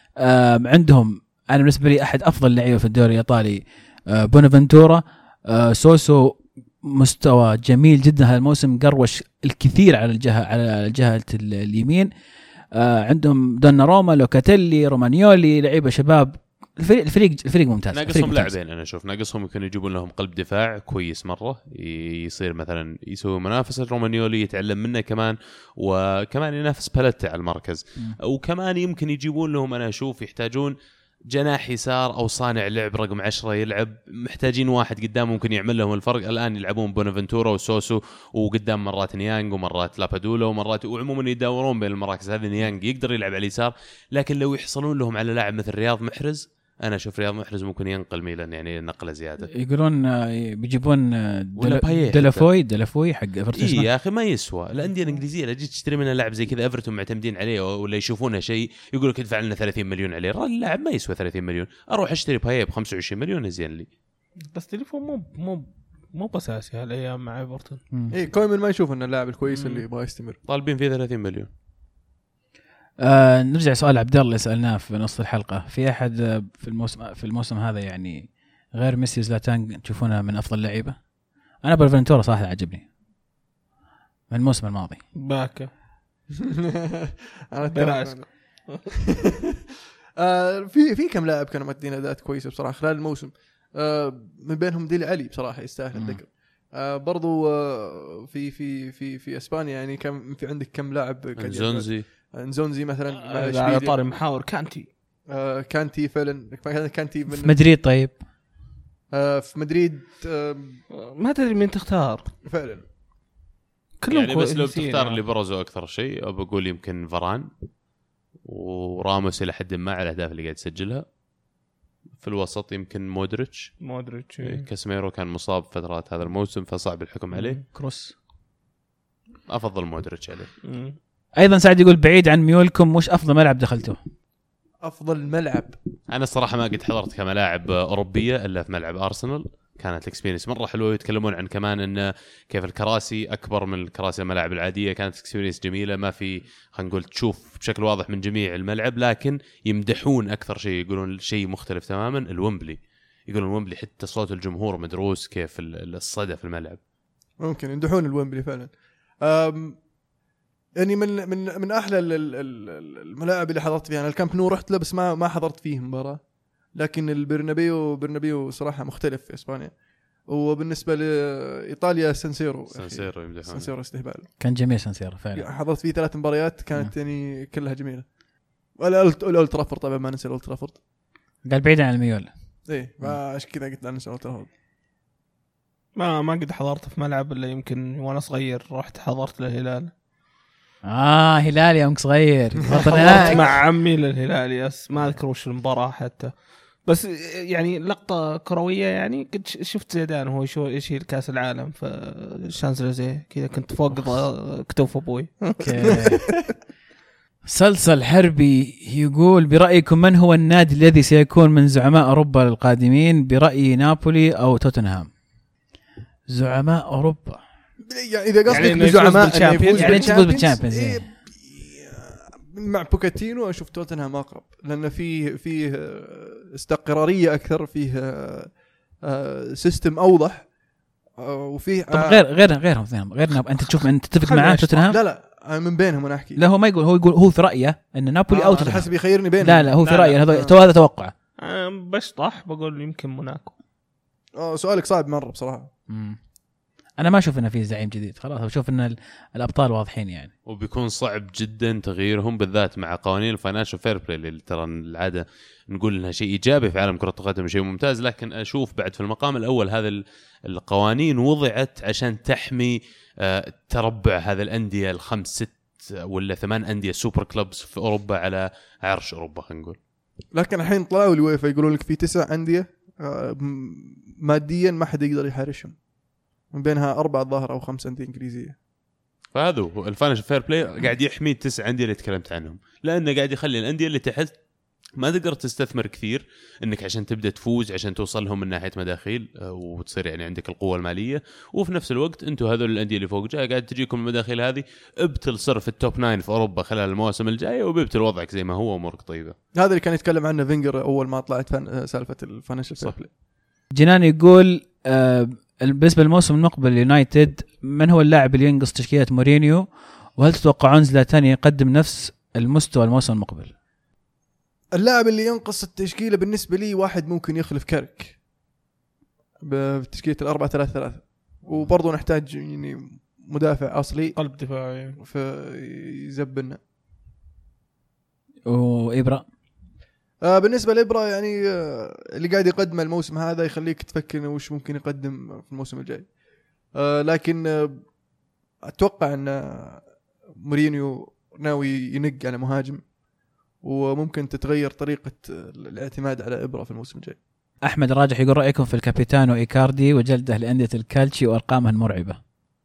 عندهم أنا بالنسبة لي أحد أفضل لعيبة في الدوري الإيطالي بونافنتورا آه، سوسو مستوى جميل جدا. هذا الموسم قروش الكثير على الجهة على جهة ال- اليمين. آه، عندهم دوناروما لوكاتيلي رومانيولي لعيبة شباب. الفريق الفريق الفريق ممتاز ناقصهم. لاعبين أنا أشوف. ناقصهم يمكن يجيبون لهم قلب دفاع كويس مرة يصير مثلا يسوي منافسه رومانيولي يتعلم منه كمان وكمان ينافس باليتا على المركز. وكمان يمكن يجيبون لهم أنا أشوف يحتاجون جناح يسار أو صانع لعب رقم عشرة يلعب. محتاجين واحد قدام ممكن يعمل لهم الفرق. الآن يلعبون بونافنتورا وسوسو وقدام مرات نيانج ومرات لابادولا ومرات وعموما يدورون بين المراكز. هذه نيانج يقدر يلعب على اليسار لكن لو يحصلون لهم على لاعب مثل رياض محرز أنا أشوف رياض محرز ممكن ينقل ميلان يعني نقلة زيادة. يقولون آه، بيجيبون آه، دل-. دلافوي دلافوي حق ايفرتون اي؟ يا أخي ما يسوى. الأندية الإنجليزية لو جيت تشتري منها لاعب زي كذا ايفرتون معتمدين عليه ولا يشوفونه شيء يقول لك ادفع لنا 30 مليون عليه. اللاعب ما يسوى 30 مليون. أروح أشتري بايي ب 25 مليون زين لي. بس تليفون مو مو مو بأساسي هالأيام مع ايفرتون. اي كويمن ما يشوف إنه اللاعب الكويس اللي يبغى يستمر. طالبين فيه 30 مليون. آه نرجع سؤال عبد الله اللي سألناه في نص الحلقة. في أحد آه، في الموسم في الموسم هذا يعني غير ميسي وزلاتان تشوفونه من أفضل اللعيبه أنا بونافنتورا صراحة عجبني من الموسم الماضي. باكا أنا معك. آه، في في كم لاعب كانوا مادين أداءات كويسة بصراحة خلال الموسم. آه، من بينهم ديلي علي بصراحة يستاهل. الذكر. آه، برضو آه، في في في في إسبانيا يعني كم في عندك كم لاعب زونزي. نزونزي مثلا على. طاري محاور كانتي. آه، كانتي فعلا كانتي في من مدريد طيب. آه، في مدريد آه، ما تدري مين تختار. فعلا. كلهم يعني بس لو بتختار. اللي برزوا أكثر شيء بقول يمكن فران وراموس إلى حد ما على الأهداف اللي قاعد يسجلها في الوسط يمكن مودريتش. مودريتش إيه، إيه. كاسميرو كان مصاب فترات هذا الموسم فصعب الحكم عليه. كروس. أفضل مودريتش عليه. مم. أيضا سعد يقول بعيد عن ميولكم وش أفضل ملعب دخلتوه؟ أفضل ملعب. أنا الصراحة ما قد حضرت كملاعب أوروبية إلا في ملعب أرسنال. كانت الاكسبيرينس مرة حلوة ويتكلمون عن كمان انه كيف الكراسي أكبر من الكراسي الملاعب العادية. كانت اكسبيرينس جميلة ما في خلينا نقول تشوف بشكل واضح من جميع الملعب لكن يمدحون أكثر شيء يقولون شيء مختلف تماما. الومبلي يقولون الومبلي حتى صوت الجمهور مدروس كيف ال- الصدى في الملعب. ممكن يمدحون الويمبلي فعلا. يعني من من من أحلى ال- ال- ال- الملاعب اللي حضرت فيها. أنا الكامب نو رحت له بس ما ما حضرت فيه مباراة. لكن البرنابيو برنابيو صراحة مختلف في إسبانيا. وبالنسبة لإيطاليا سانسيرو سانسيرو يمدحون سانسيرو استهبال. كان جميل سانسيرو فعلا. حضرت فيه ثلاث مباريات كانت يعني كلها جميلة. الأولد ترافورد طبعا ما ننسى الأولد ترافورد. قال بعيدا عن الميول. إيه ما عشان كذا قلت لا ننسى الأولد ترافورد. ما ما قد حضرت في ملعب الا يمكن وأنا صغير رحت حضرت للهلال آه هلال يوم صغير. بطل حضرت هناك. مع عمي للهلال يس. ما أذكر وش المباراة حتى. بس يعني لقطة كروية يعني ش- شفت زيدان وهو يشيل كأس العالم في الشانزليزيه كذا كنت فوق كتوف أبوي. سلسل حربي يقول برأيكم من هو النادي الذي سيكون من زعماء أوروبا القادمين برأيي نابولي أو توتنهام؟ زعماء أوروبا. يعني إذا قصدك يعني بزعماء يعني تفوز بالشامبيونز، إيه،. بي- مع بوكاتينو أشوف توتنهام أقرب لأن فيه فيه آه، استقرارية أكثر فيه آه، آه، سيستم أوضح آه، وفيه طب غير غير غيرهم غير ناب... أنت تشوف أنت تتفق معاه. توتنهام لا لا أنا من بينهم أنا أحكي لا هو ما يقول هو يقول هو في رأيه إن نابولي آه، أو توتنهام حسب يخيرني بينهم لا لا هو في. رأيه هذا آه. هذا توقع أنا بشطح بقول يمكن موناكو آه، سؤالك صعب مرة بصراحة مم. أنا ما أشوف إنه في زعيم جديد خلاص أشوف إن ال- الأبطال واضحين يعني. وبيكون صعب جدا تغييرهم بالذات مع قوانين الفاينانشال فير بلاي اللي ترى العادة نقول إنها شيء إيجابي في عالم كرة القدم شيء ممتاز لكن أشوف بعد في المقام الأول هذا ال- القوانين وضعت عشان تحمي آه، تربع هذا الأندية الخمس ست ولا ثمان أندية سوبر كلوبز في أوروبا على عرش أوروبا خلينا نقول. لكن الحين طلعوا الويفا يقولون لك في تسع أندية آه، ماديا ما حد يقدر يحارشهم من بينها أربع الظاهر أو خمس أندية إنجليزية. فهذا هو الفاينانشال فير بلاي. قاعد يحمي التسع أندية اللي تكلمت عنهم. لأنه قاعد يخلي الأندية اللي تحت ما تقدر تستثمر كثير إنك عشان تبدأ تفوز عشان توصل لهم من ناحية مداخيل آه، وتصير يعني عندك القوة المالية. وفي نفس الوقت أنتم هذول الأندية اللي فوق جاية قاعد تجيكم المداخيل هذه ابتل صر في التوب ناين في أوروبا خلال المواسم الجاية وبيبتل وضعك زي ما هو امورك طيبة. هذا اللي كان يتكلم عنه فينجر أول ما طلعت فن... آه، سالفة الفاينانشال صح. بلاي جنان يقول آه بالنسبة للموسم المقبل يونايتد من هو اللاعب اللي ينقص تشكيلة مورينيو؟ وهل تتوقعون زلاتان يقدم نفس المستوى الموسم المقبل؟ اللاعب اللي ينقص التشكيلة بالنسبة لي واحد ممكن يخلف كارك بتشكيلة الأربعة ثلاثة ثلاثة. وبرضه نحتاج يعني مدافع أصلي قلب دفاعي. فيزبلنا وابره بالنسبة لابره يعني آه اللي قاعد يقدمه الموسم هذا يخليك تفكر وش ممكن يقدم في الموسم الجاي. آه لكن آه أتوقع إن آه، مورينيو ناوي ينق على مهاجم وممكن تتغير طريقة آه، الاعتماد على ابره في الموسم الجاي. أحمد الراجح يقول رأيكم في الكابيتانو إيكاردي وجلده لأندية الكالتشي وأرقامه المرعبة.